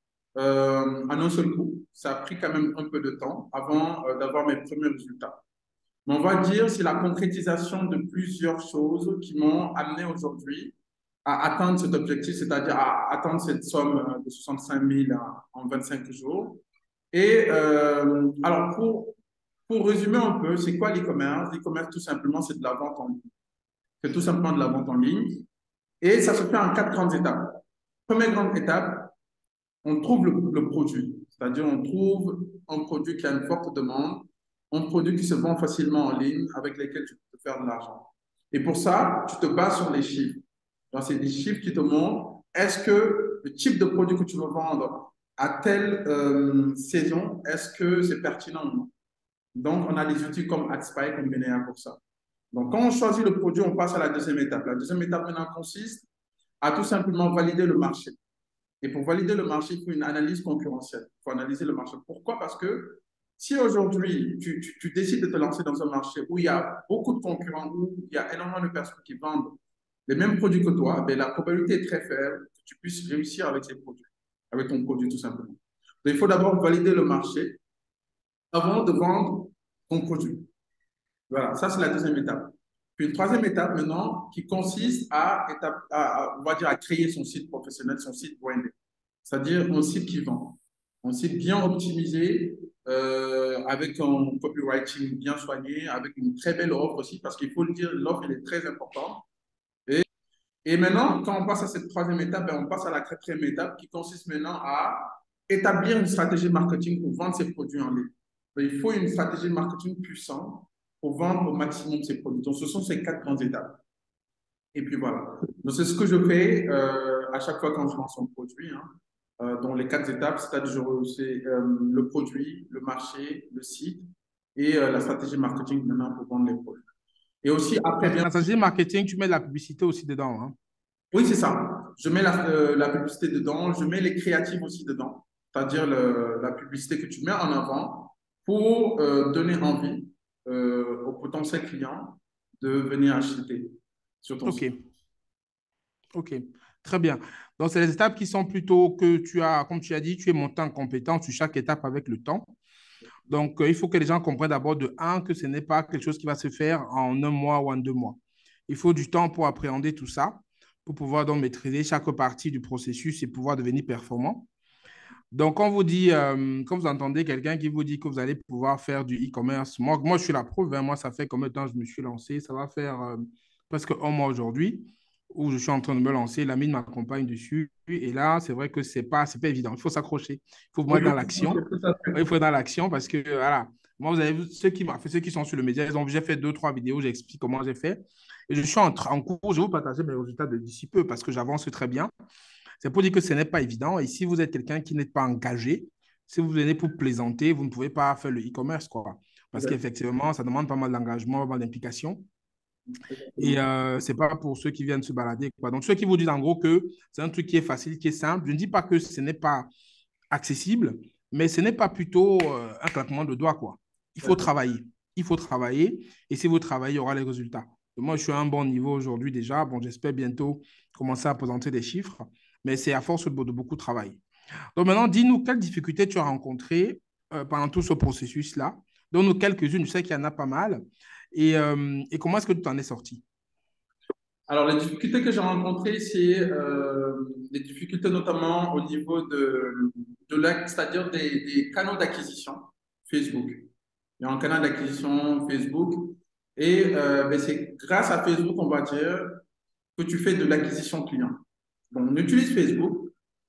euh, en un seul coup. Ça a pris quand même un peu de temps avant euh, d'avoir mes premiers résultats. Mais on va dire, c'est la concrétisation de plusieurs choses qui m'ont amené aujourd'hui à atteindre cet objectif, c'est-à-dire à atteindre cette somme de 65 000 en 25 jours. Et euh, alors, pour, pour résumer un peu, c'est quoi l'e-commerce? L'e-commerce, tout simplement, c'est de la vente en ligne c'est tout simplement de la vente en ligne. Et ça se fait en quatre grandes étapes. Première grande étape, on trouve le, produit. C'est-à-dire, on trouve un produit qui a une forte demande, un produit qui se vend facilement en ligne, avec lequel tu peux faire de l'argent. Et pour ça, tu te bases sur les chiffres. C'est des chiffres qui te montrent est-ce que le type de produit que tu veux vendre à telle euh, saison, est-ce que c'est pertinent ou non? Donc, on a des outils comme AdSpy, comme Benea pour ça. Donc, quand on choisit le produit, on passe à la deuxième étape. La deuxième étape maintenant consiste à tout simplement valider le marché. Et pour valider le marché, il faut une analyse concurrentielle. Il faut analyser le marché. Pourquoi? Parce que Si aujourd'hui, tu, décides de te lancer dans un marché où il y a beaucoup de concurrents, où il y a énormément de personnes qui vendent les mêmes produits que toi, ben, la probabilité est très faible que tu puisses réussir avec ces produits, avec ton produit tout simplement. Donc, il faut d'abord valider le marché avant de vendre ton produit. Voilà, ça c'est la deuxième étape. Puis une troisième étape maintenant qui consiste à, on va dire, à créer son site professionnel, son site brandé, c'est-à-dire un site qui vend, un site bien optimisé, euh, avec un copywriting bien soigné, avec une très belle offre aussi, parce qu'il faut le dire, l'offre est très importante. Et, et maintenant, quand on passe à cette troisième étape, ben, on passe à la quatrième étape qui consiste maintenant à établir une stratégie marketing pour vendre ses produits en ligne. il faut une stratégie marketing puissante pour vendre au maximum ses produits. Donc, ce sont ces quatre grandes étapes. Et puis voilà. Donc, c'est ce que je fais euh, à chaque fois quand je lance un produit, hein, euh, dans les quatre étapes, c'est-à-dire c'est euh, le produit, le marché, le site et euh, la stratégie marketing maintenant pour vendre les produits. Et aussi, après, bien. La stratégie marketing, tu mets la publicité aussi dedans. Hein? Oui, c'est ça. Je mets la, la, publicité dedans, je mets les créatives aussi dedans, c'est-à-dire la publicité que tu mets en avant pour donner envie euh, aux potentiels clients de venir acheter sur ton OK. OK. Très bien. Donc, c'est les étapes qui sont plutôt que tu as, comme tu as dit, tu es monté en compétence sur chaque étape avec le temps. Donc, euh, il faut que les gens comprennent d'abord de un, que ce n'est pas quelque chose qui va se faire en un mois ou en deux mois. Il faut du temps pour appréhender tout ça, pour pouvoir donc maîtriser chaque partie du processus et pouvoir devenir performant. Donc, quand vous dit, euh, quand vous entendez quelqu'un qui vous dit que vous allez pouvoir faire du e-commerce, moi, moi, je suis la preuve. Hein. moi, ça fait combien de temps je me suis lancé? Ça va faire euh, presque un mois aujourd'hui où je suis en train de me lancer. La mine m'accompagne dessus. Et là, c'est vrai que ce n'est pas, pas évident. Il faut s'accrocher. Il faut être dans l'action. Il faut être dans l'action parce que, voilà, moi, vous avez ceux qui, ceux qui sont sur le média, déjà fait deux, trois vidéos, j'explique comment j'ai fait. Et je suis en, en cours, je vais vous partager mes résultats de d'ici peu parce que j'avance très bien. C'est pour dire que ce n'est pas évident. Et si vous êtes quelqu'un qui n'est pas engagé, si vous venez pour plaisanter, vous ne pouvez pas faire le e-commerce, quoi. Parce qu'effectivement, ça demande pas mal d'engagement, pas mal d'implication. Et euh, ce n'est pas pour ceux qui viennent se balader. Quoi. Donc, ceux qui vous disent en gros que c'est un truc qui est facile, qui est simple, je ne dis pas que ce n'est pas accessible, mais ce n'est pas plutôt euh, un claquement de doigts. Quoi. Il faut travailler. Il faut travailler. Et si vous travaillez, il y aura les résultats. moi, je suis à un bon niveau aujourd'hui déjà. Bon, j'espère bientôt commencer à présenter des chiffres mais c'est à force de, beaucoup de travail. Donc maintenant, dis-nous quelles difficultés tu as rencontrées euh, pendant tout ce processus-là. Donne-nous quelques-unes, je sais qu'il y en a pas mal. Et, euh, comment est-ce que tu t'en es sorti Alors, les difficultés que j'ai rencontrées, c'est euh, des difficultés notamment au niveau de, de c'est-à-dire des, canaux d'acquisition Facebook. Il y a un canal d'acquisition Facebook et ben, c'est grâce à Facebook, on va dire, que tu fais de l'acquisition client on utilise Facebook